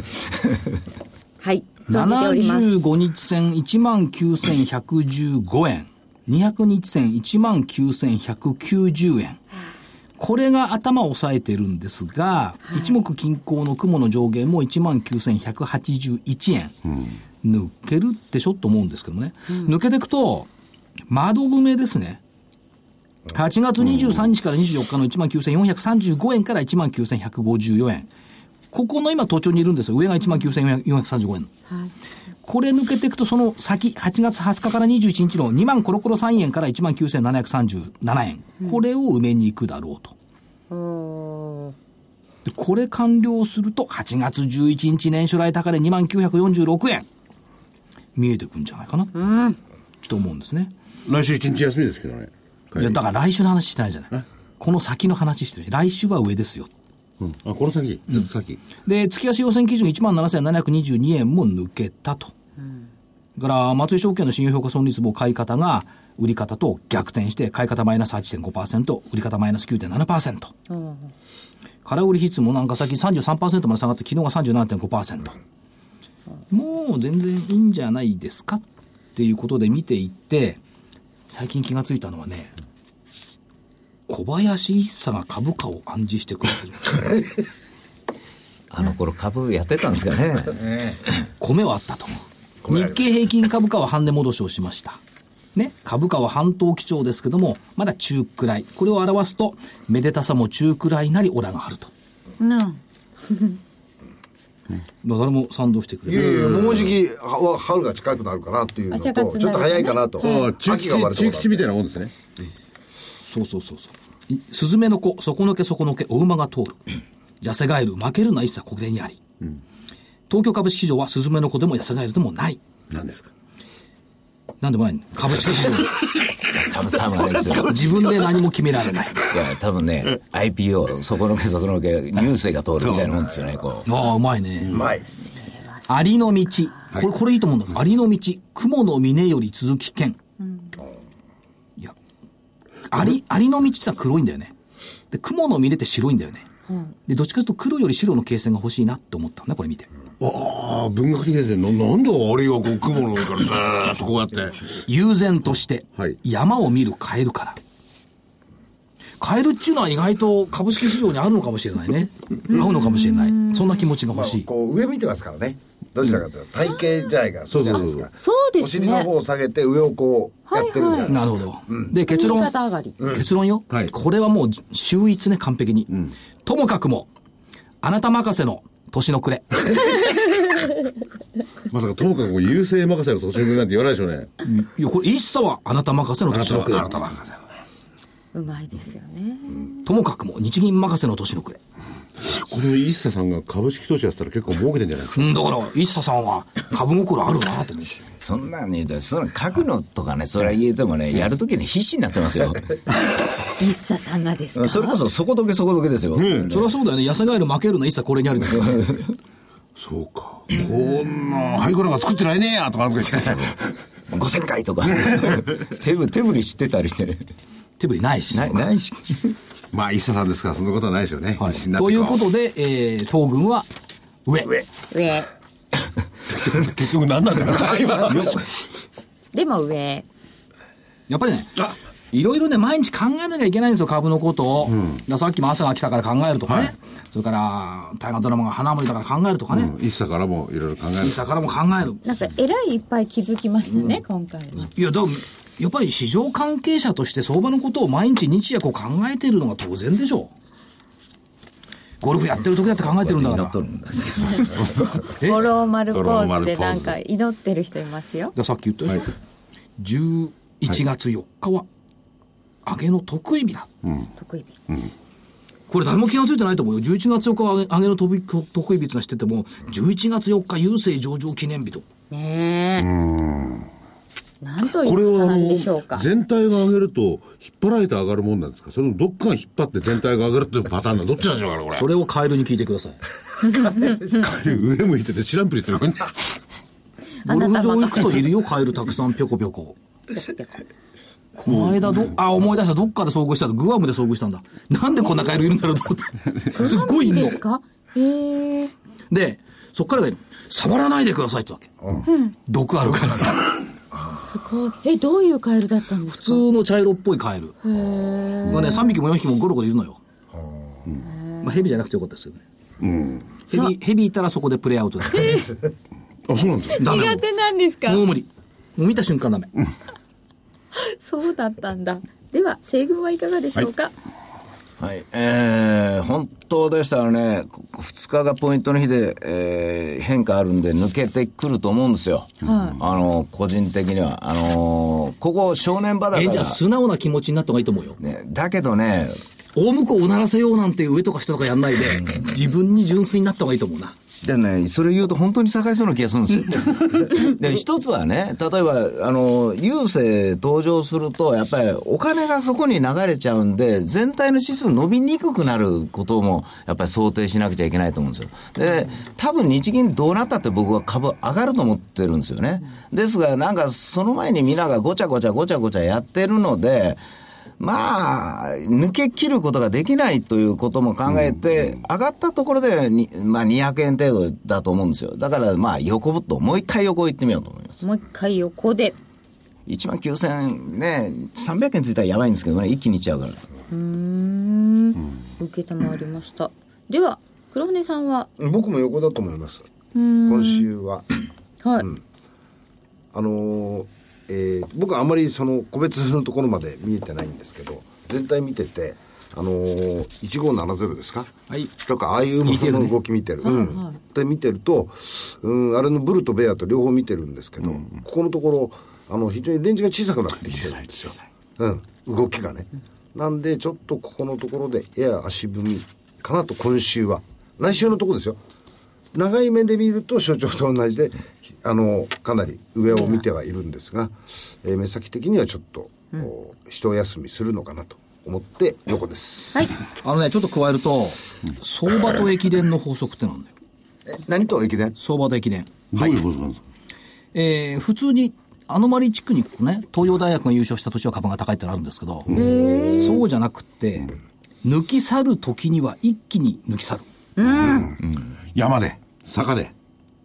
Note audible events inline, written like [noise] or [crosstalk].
はい存じております75日線19,115円、200日線19,190円。これが頭を押さえてるんですが、一目均衡の雲の上限も19,181円。抜けるってしょと思うんですけどもね。抜けていくと、窓埋めですね。8月23日から24日の19,435円から19,154円。ここの今途中にいるんですよ。上が19,435円。はいこれ抜けていくと、その先、8月20日から21日の2万コロコロ3円から1万9737円、これを埋めに行くだろうと。おーでこれ完了すると、8月11日年初来高値2万946円、見えてくんじゃないかな、と思うんですね。来週一日休みですけどね。いや、だから来週の話してないじゃない。この先の話してる。来週は上ですよ。うん。あ、この先、ずっと先。で、月足要請基準1万7722円も抜けたと。だから、松井証券の信用評価損率も買い方が、売り方と逆転して、買い方マイナス8.5%、売り方マイナス9.7%。空売り比率もなんか先33%まで下がって、昨日が37.5%。もう全然いいんじゃないですかっていうことで見ていって、最近気がついたのはね、小林一茶が株価を暗示してくれてる。 [laughs] あの頃株やってたんですかね。米はあったと思う。日経平均株価は半値戻しをしました。ね、株価は半島基調ですけども、まだ中くらい。これを表すと、めでたさも中くらいなりオラが張ると。 [laughs] うん誰も賛同してくいやれる。いや、もうじきは春が近くなるかなというのあじゃあと、ちょっと早いかなと。ああ、中秋が終吉、わるとこ中ろ吉みたいなもんですね。そうそうそうそう。いスズメの子、底のけ底のけ、お馬が [laughs] 通る。痩せガエル、負けるな一切これにあり。東京株式市場はスズメの子でも痩せガエルでもない。何ですかなんでもない、株式市場。多分、多分あれですよ。 [laughs] 自分で何も決められない。いや、多分ね、IPO、そこのけそこのけ、ニュースが通るみたいなもんですよね、こう。ああ、うまいね。うまい。ありの道。これ、これいいと思うんだけど、ありの道。雲の峰より続き剣。いや、あり、ありの道ってのは黒いんだよね。で、雲の峰って白いんだよね。で、どっちかというと黒より白の形成が欲しいなって思ったのね、これ見て。ああ、文学的ですね。ななんであれがこう雲の上からずーっとこ [laughs] うやって。悠然としてはい、山を見るカエルから。カエルっていうのは意外と株式市場にあるのかもしれないね。合うのかもしれない。そんな気持ちがまあ欲しい。こう上見てますからね。どちらかというと、体型じゃないから、そうじゃないですか。そうでおす尻のね方を下げて上をこうやってるみたいな。なるほど。で、結論。右肩上がり結論よ、はいこれはもう秀逸ね、完璧に。ともかくも、あなた任せの年の [laughs] 暮れ。まさかともかく優勢任せの年上なんて言わないでしょうね。いや、これ、一茶はあなた任せのあな年たの暮は、あなれ。たは任せうまいですよねともかくも、日銀任せの年の暮れ。この一茶さんが株式投資やってたら結構儲けてんじゃないですか。うん、だから、一茶さんは株心あるな [laughs] と思って。そんなに、そんな書くのとかね、それは言えてもね、やるときに必死になってますよ。リッサさんがですかそれこそ、そこどけそこどけですよ。そりゃそうだよね。痩せガエル負けるな、一茶これにある [laughs] んだよ。そうか。こんな、ハイコラが作ってないねやとかなんか言って。 5000回とか。 [laughs] 手ぶ、手振り知ってたりしてね。手振りないし。ない、ないし。 [laughs] まあ、一茶さんですから、そんなことはないでしょうね。はい必死になっとていううことで、えー、東軍は上。上 [laughs] 結 [laughs] [laughs] 局何なんだろうな、今。でも上やっぱりね、あいろいろね、毎日考えなきゃいけないんですよ、株のことを。だからさっきも朝が来たから考えるとかね。それから、大河ドラマが花盛りだから考えるとかね。一茶からもいろいろ考えいるい魚も考える。なんか、えらいいっぱい気づきましたね、今回は。いや、だからやっぱり市場関係者として相場のことを毎日日夜こう考えてるのが当然でしょう。ゴルフやってる時だって考えてるんだから。だとかるんだフォローマルポフォローマーズルポーでズなんか祈ってる人いますよ。らさっき言ったでしょ。11月4日は、上げの得意日だ。得意日。これ誰も気が付いてないと思うよ。11月4日は上げ上げの得意得意日ってのは知ってても、11月4日郵政上場記念日と。ねえ。なんといこれうはかあなんでしょうのか。全体が上げると引っ張られて上がるもんなんですかそれともどっかが引っ張って全体が上がるっていうパターンなのどっちなんでしょうかねこれそれをカエルに聞いてください。上向いてて知らんぷりしてる [laughs] あゴルなフた場任行くせといるよ、カエルたくさんぴょこぴょこ。この間ど、あ、思い出した。どっかで遭遇したの。グアムで遭遇したんだ。なんでこんなカエルいるんだろうと思って。すっごいいいいるでのす。かへえ。で、そっからがいる。触らないでくださいってわけ。毒あるから。すごい。え、どういうカエルだったんで普すか通の茶色っぽいカエル。へえ。まあね、3匹も4匹もゴロゴロいるのよ。うんまあ、ヘビじゃなくてよかったですよね。ヘビ、ヘビいたらそこでプレイアウトだ。あそうなんですかダメ苦手なんですかもう無理。もう見た瞬間ダメ。そうだったんだ。では、西軍はいかがでしょうかはい、えー、本当でしたらね、2日がポイントの日で、えー変化あるんで、抜けてくると思うんですよ、あの個人的には、あのここ、正念場だえかじゃあら、素直な気持ちになった方がいいと思うよ。ね、だけどね、大向こうをうならせようなんて上とか下とかやんないで、自分に純粋になった方がいいと思うな。でね、それ言うと本当に下がりそうな気がするんですよ。 [laughs] で、一つはね、例えば、あの、郵政登場すると、やっぱりお金がそこに流れちゃうんで、全体の指数伸びにくくなることも、やっぱり想定しなくちゃいけないと思うんですよ。で、多分日銀どうなったって僕は株上がると思ってるんですよね。ですが、なんかその前にみんながごちゃごちゃごちゃごちゃやってるので、まあ、抜け切ることができないということも考えて、上がったところでに、まあ、200円程度だと思うんですよ。だから、まあ、横ぶっと、もう一回横行ってみようと思います。もう一回横で。 1万9000ね、300円ついたらやばいんですけどね、一気にいっちゃうから。受けたまわりました。では、黒船さんは、僕も横だと思います今週ははい。あのーえー僕はあんまりその個別のところまで見えてないんですけど全体見ててあのー、1570ですかはいとかああいうもてるのねの動き見てるうんで見てると、うん、あれのブルとベアと両方見てるんですけど、ここのところあの非常にレンジが小さくなってきてるんですよ、うん、動きがねなんでちょっとここのところでやや足踏みかなと今週は来週のところですよ長い目で見ると所長と同じであのかなり上を見てはいるんですが、えー目先的にはちょっと、こう一休みするのかなと思って横です、はい。あのね、ちょっと加えると、相場と駅伝の法則ってなんだよ。え何と駅伝相場と駅伝。どういうことなんですかえー普通に、アノマリ地区に行くとね、東洋大学が優勝した年は株が高いってのあるんですけど、そうじゃなくって、抜き去る時には一気に抜き去る。山で坂で